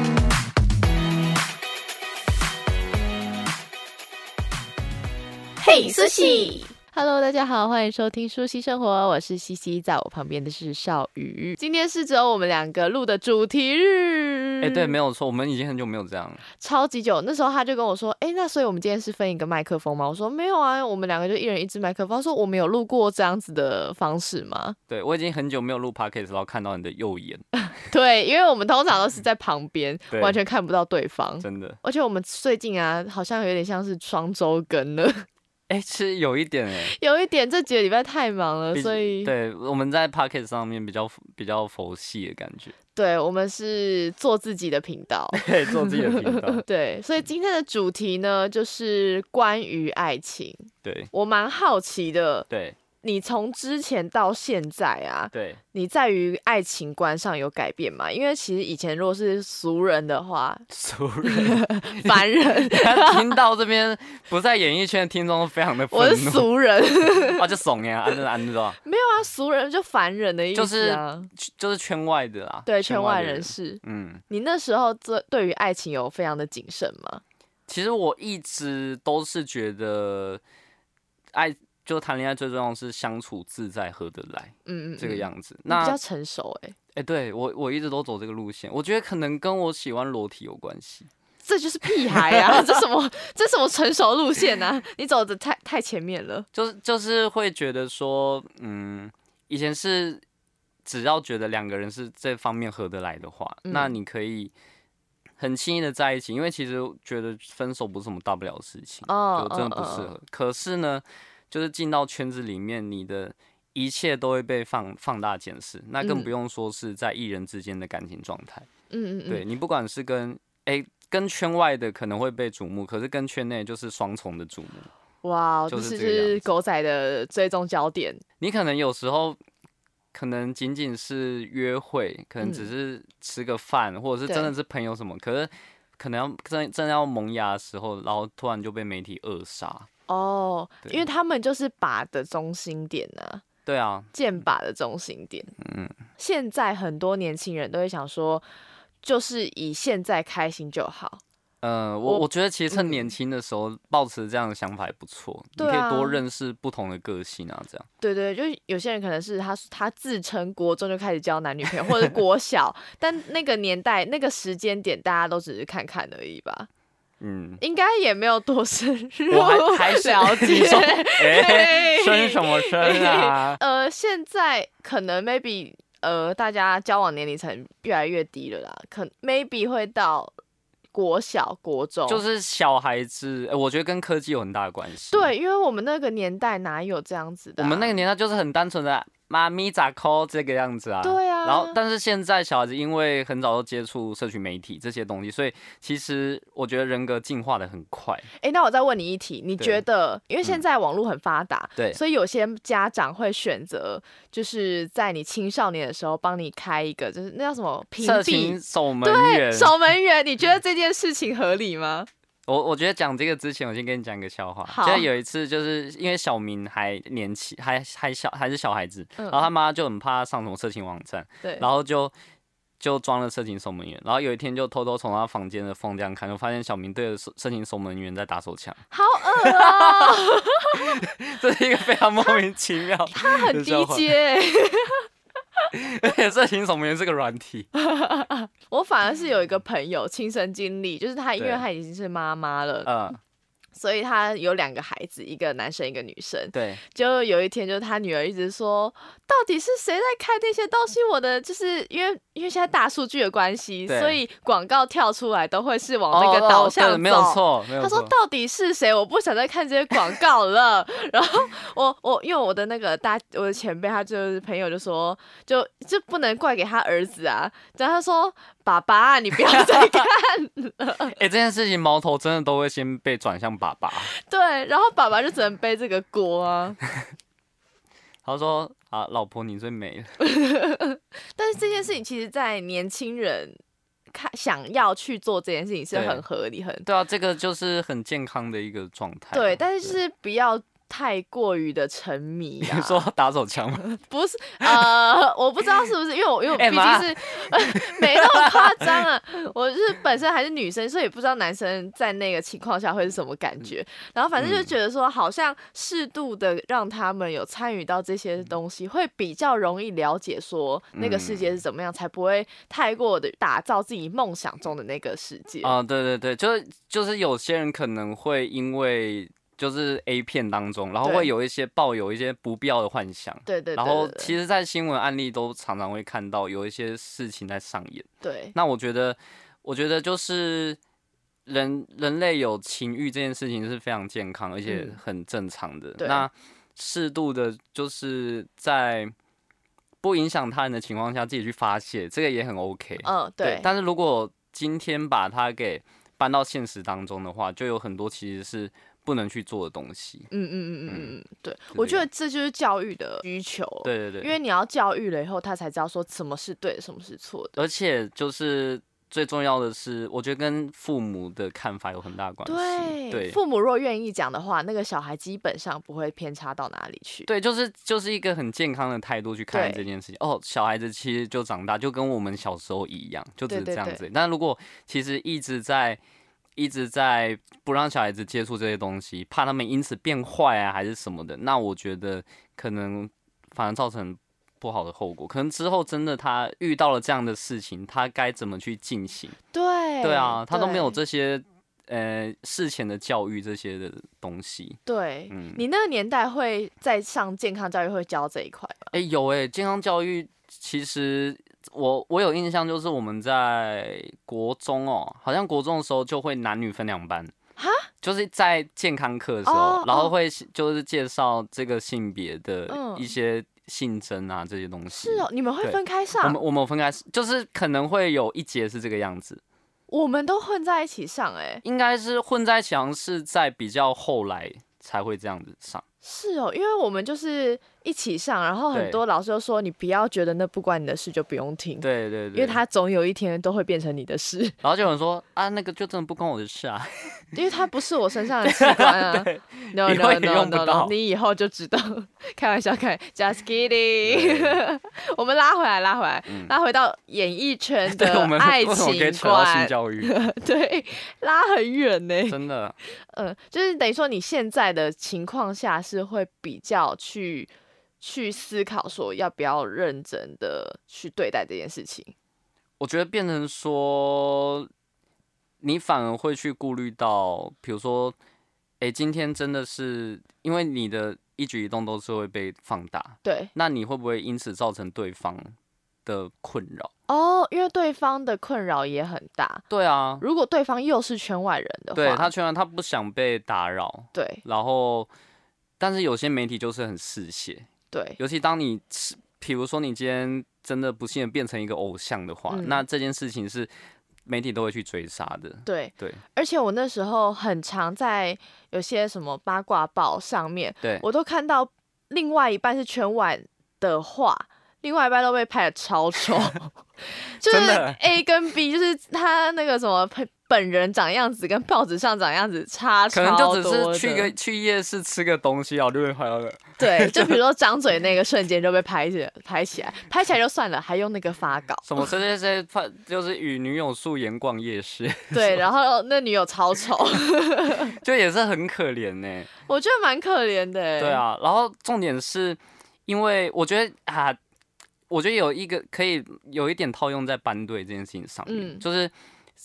嘿，苏西， Hello，大家好，欢迎收听《舒西生活》，我是西西，在我旁边的是少宇。今天是只有我们两个录的主题日，哎、对，嗯没有错，我们已经很久没有这样了。超级久。那时候他就跟我说，哎、那所以我们今天是分一个麦克风吗？我说没有啊，我们两个就一人一支麦克风。他说我们有录过这样子的方式吗？ 对我已经很久没有录 podcast，然后看到你的右眼，对，因为我们通常都是在旁边，对完全看不到对方。真的，而且我们最近啊，好像有点像是双周更了，哎、其实有一点哎、有一点这几个礼拜太忙了，毕所以对，我们在 podcast 上面比较比较佛系的感觉，对我们是做自己的频 道。对，做自己的频道，对，所以今天的主题呢，就是关于爱情。 对我蛮好奇的，对你从之前到现在啊，对，，你在于爱情观上有改变吗？因为其实以前如果是俗人的话 熟人， 凡 人，他听到这边不在演艺圈的听众非常的我 愤是怒，俗人， 啊，就怂呀，安着安着啊，没有啊，俗人就凡人的意就思是啊。就是圈外的啦，对，圈外的人，士，嗯。你那时候这对于爱情有非常的谨慎吗？其实我一直都是觉得爱，就谈恋爱最重要的是相处自在、合得来嗯嗯，这个嗯样子。你那比较哎、成熟哎、诶对我我一直都走这个路线，我觉得可能跟我喜欢裸体有关系。这就是屁孩 啊！这什么这什么成熟路线啊？你走的太太前面了。就是就是会觉得说，嗯，以前是只要觉得两个人是这方面合得来的话，嗯那你可以很轻易的在一起，因为其实觉得分手不是什么大不了的事情，哦就真的不哦哦适合。可是呢，就是进到圈子里面，你的一切都会被放放大检视，那更嗯不用说是在艺人之间的感情状态。嗯嗯嗯，对你不管是跟哎、跟圈外的可能会被瞩目，可是跟圈内就是双重的瞩目。哇，哦就这是是这个样是狗仔的追踪焦点。你可能有时候可能仅仅是约会，可能只嗯是吃个饭，或者是真的对是朋友什么，可是可能要正正要萌芽的时候，然后突然就被媒体扼杀。哦，对因为他们就是靶的中心点呢、啊，对啊，箭靶的中心点。嗯，现在很多年轻人都会想说，就是以现在开心就好。呃，我我我觉得其实趁年嗯轻的时候，保持这样的想法也不错，你对可以多啊认识不同的个性啊，这样。对对，就是有些人可能是他他自称国中就开始交男女朋友，或者 国小，但那个年代那个时间点，大家都只是看看而已吧， 嗯，应该也没有多深入 我还还是了你说解。哎、 生什么生啊？呃，现在可能 maybe 呃，大家交往年龄层越来越低了啦，可 maybe 会到国小、国中，就是小孩子，哎我觉得跟科技有很大的关系。对，因啊为我们那个年代哪有这样子的我啊、们那个年代就是很单纯的妈咪咋抠这个样子啊。对啊，然后，但是现在小孩子因为很早就接触社群媒体这些东西，所以其实我觉得人格进化的很快。哎、那我再问你一题，你对嗯觉得，因为现在网络很发达，对所以有些家长会选择，就是在你青少年的时候帮你开一个，就是那叫什么屏色情蔽守门员，守门员，你觉得这件事情合理吗？我我觉得讲这个之前，我先跟你讲一个笑话。好就有一次，就是因为小明还年轻，还还小还是小孩子，嗯然后他妈就很怕他上什么色情网站，对，然后就就装了色情守门员，然后有一天就偷偷从他房间的缝这样看，就发现小明对着色色情守门员在打手枪， 好恶啊哦、这是一个非常莫名其妙的笑话， 他很低阶、 而且色情守门员是个软体，我反而是有一个朋友亲身经历，就是他，因为对他已经是妈妈了， 嗯，所以他有两个孩子，一个男生，一个女生。对，就有一天，就是他女儿一直说，到底是谁在开那些东西？我的就是因为因为现在大数据的关系，对哦所以广告跳出来都会是往那个导向对走。没有。错，没有他说错，：“到底是谁？我不想再看这些广告了。” 然 后我我因为我的那个大我的前辈，他就是朋友就说，就就不能怪给他儿子啊。然后他说：“爸爸，你不要再看。 哎、这件事情矛头真的都会先被转向爸爸，”对，然后爸爸就只能背这个锅啊。他说啊，老婆你最美了，但是这件事情其实，在年轻人看想要去做这件事情是对很合理、很对啊，这个就是很健康的一个状态啊。对，但是就是不要太过于的沉迷、啊。你说打手枪吗？不是，呃，我不知道是不是，因为我因为我哎毕妈竟是、 没那么夸张啊，我就是本身还是女生，所以也不知道男生在那个情况下会是什么感觉。然后反正就嗯觉得说，好像适度的让他们有参与到这嗯些东西，会比较容易了解说那个世嗯界是怎么样，才不会太过的打造自己梦想中的那个世界。啊、对对对，就是就是有些人可能会因为就是 A 片当中，然后对会有一些抱有一些不必要的幻想。对对对然后对，其实，在新闻案例都常常会看到有一些事情在上演。对那我觉得，我觉得就是人人类有情欲这件事情是非常健康，而且嗯很正常的。对那适度的，就是在不影响他人的情况下，自己去发泄，这个也很 OK。嗯，对，但是如果今天把它给搬到现实当中的话，就有很多其实是不能去做的东西。嗯嗯嗯嗯嗯嗯，对，这我觉个得这就是教育的需求。对对对，因为你要教育了以后，他才知道说什么是对的，什么是错的。而且就是最重要的是，我觉得跟父母的看法有很大关系。哦对父母若愿意讲的话，那个小孩基本上不会偏差到哪里去。对，就是就是一个很健康的态度去看待对这件事情。哦，小孩子其实就长大，就跟我们小时候一样，就只对是对这样对子。但如果其实一直在一直在不让小孩子接触这些东西，怕他们因此变坏啊，还是什么的，那我觉得可能反而造成不好的后果。可能之后真的他遇到了这样的事情，他该怎么去进行？对对啊，他都没有对这些呃事前的教育这些的东西。对。嗯，你那个年代会在上健康教育会教这一块吗？哎、有哎、健康教育其实我我有印象，就是我们在国中哦，好像国中的时候就会男女分两班。哈，就是在健康课的时候哦然哦后会就是介绍这个性别的嗯一些性征啊、这些东西。是哦，，你们会对分开我上们，我们有分开，就是可能会有一节是这个样子，我们都混在一起上、哎，应该是混在一起，好像是在比较后来才会这样子上。是哦，因为我们就是一起上，然后很对多老师就说你不要觉得那不关你的事就不用听，对对因对，为他总有一天都会变成你的事，然后就有人说啊，那个就真的不关我的 事啊。因为它不是我身上的器官 啊。no 以后 no 也 no 用不 no 到 no，你以后就知道。 开玩笑，开 just kidding 对。 我们拉回来，拉回来，嗯拉回到演艺圈 对，我的们爱为什么可以情扯到性观，教育？ 对，拉很远呢。真的，嗯，就是等于说你现在的情况下是会比较去去思考说要不要认真的去对待这件事情。我觉得变成说，你反而会去顾虑到，比如说，哎、今天真的是因为你的一举一动都是会被放大，对那你会不会因此造成对方的困扰？哦，因为对方的困扰也很大。对啊，如果对方又是圈外人的话，对他居然他不想被打扰，对然后，但是有些媒体就是很嗜血，对尤其当你是，比如说你今天真的不幸地变成一个偶像的话，嗯那这件事情是媒体都会去追杀的。对，对而且我那时候很常在有些什么八卦报上面，对，我都看到另外一半是全晚的话，另外一半都被拍的超 丑，就是真的 A 跟 B，就是他那个什么本本人长样子跟报纸上长样子差超可能多就的，只是去个去夜市吃个东西啊，就会拍到了。对，就比如说张嘴 那个瞬间就被拍起来，拍起来，拍起来就算了，还用那个发 稿，什么谁谁谁拍，就是与女友素颜逛夜市， 对，然后那女友超丑， 就也是很可怜呢、我觉得蛮可怜的、欸，对，啊，然后重点是，因为我觉得啊，我觉得有一个可以有一点套用在班队这件事情上面，嗯就是，